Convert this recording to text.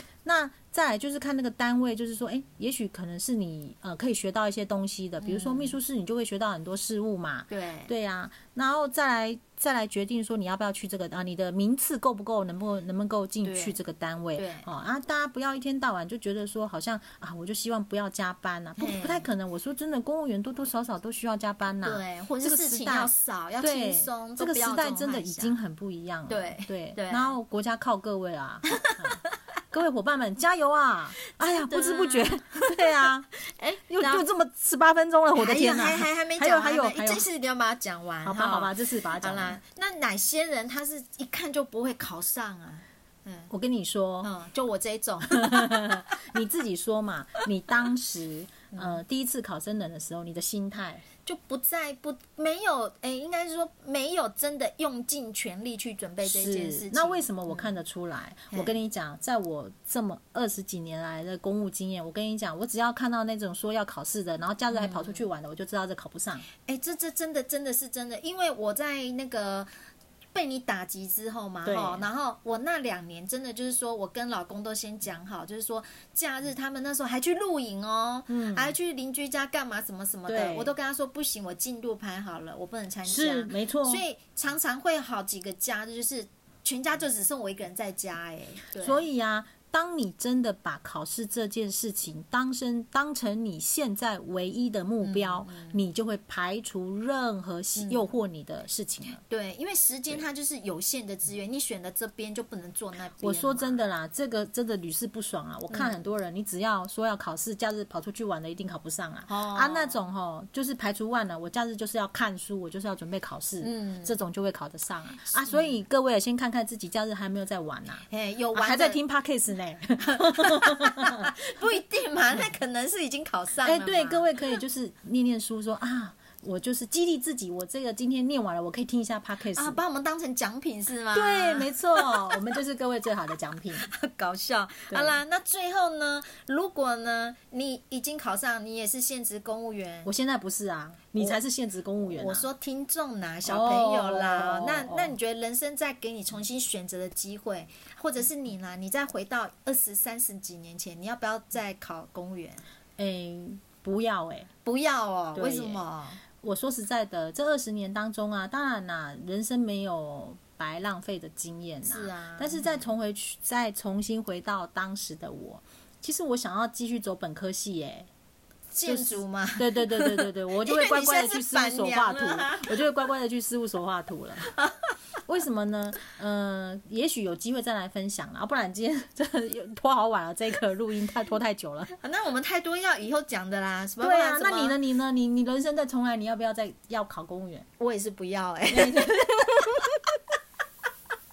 那再来就是看那个单位，就是说，哎、也许可能是你呃可以学到一些东西的，比如说秘书室，你就会学到很多事物嘛。嗯对，对呀、然后再来再来决定说你要不要去这个啊，你的名次够不够，能不能不能够进去对这个单位？对哦啊，大家不要一天到晚就觉得说好像啊，我就希望不要加班啊呐、不嘿不太可能。我说真的，公务员多多少少都需要加班呐、嗯对，或者啊这是个事时情代要少，要对轻松，这都个不时要代种真的幻已想经很不一样了。对对对啊然后国家靠各位啦、啊 各位伙伴们加油啊！哎呀，真的不知不觉， 对啊，哎，又然后又这么十八分钟了，哦我的还有天呐、还还还没还有讲还完有呢，还有这，事一定要把它讲完。好吧哈好吧，，这次把它好讲完啦。，那哪些人他是一看就不会考上啊？我跟你说， 嗯，就我这一种， 你自己说嘛，你当时嗯呃第一次考生人的时候，你的心态。就不再不没有，哎、应该是说没有真的用尽全力去准备这件事是情，。嗯那为什么我看得出来？我跟你讲，在我这么二十几年来的公务经验，我跟你讲，我只要看到那种说要考试的，然后假日还跑嗯出去玩的，我就知道这考不上。哎、这这真的真的是真的，因为我在那个被你打击之后嘛，对哈，然后我那两年真的就是说我跟老公都先讲好，就是说假日他们那时候还去露营哦，嗯，还去邻居家干嘛什么什么的，对我都跟他说不行，我进度排好了，我不能参加，是没错，哦所以常常会好几个假日就是全家就只剩我一个人在家、哎，对所以啊，当你真的把考试这件事情当成当成你现在唯一的目标，嗯你就会排除任何吸诱惑你的事情了。对，因为时间它就是有限的资源，你选了这边就不能做那边。嗯我说真，的啦，这个真的屡试不爽啊！我看很多人，你只要说要考试，假日跑出去玩的，一定考不上啊！哦啊，那种吼，就是排除万难，我假日就是要看书，我就是要准备考试，嗯这种就会考得上啊！啊，所以各位先看看自己假日还没有在玩呐、哎，有啊，玩、还在，听 podcast 呢。不一定 嘛，那可能是已经考上了。哎，对，各位，位可以就是念念书说啊，我就是激励自己，我这个今天念完了，我可以听一下 podcast。啊，把我们当成奖品是吗？对，没错，我们就是各位最好的奖品。搞笑。好啦，那最后呢，如果呢你已经考上，你也是现职公务员。我现在不 是啊，你才是现职公务员、啊。我说听众啦，小朋友啦，哦那哦那你觉得人生再给你重新选择的机会，或者是你啦，你再回到二十三十几年前，你要不要再考公务员？哎、不要哎、不要哦，对为耶什么？我说实在的，这二十年当中啊，当然啦、人生没有白浪费的经验呐、是啊但是再重回去，再重新回到当时的我，其实我想要继续走本科系耶、建筑吗？对对对对对对，我就会乖乖的去事务所画图因为你现在是板娘了啊，我就会乖乖的去事务所画图了。 为什么呢？嗯、也许有机会再来分享啦，不然今天真的又拖好晚了，啊这个录音太拖太久了。啊 那我们太多要以后讲的啦，什么对啊，什么那你呢？？你呢？你你人生再重来，你要不要再要考公务员？我也是不要 哎、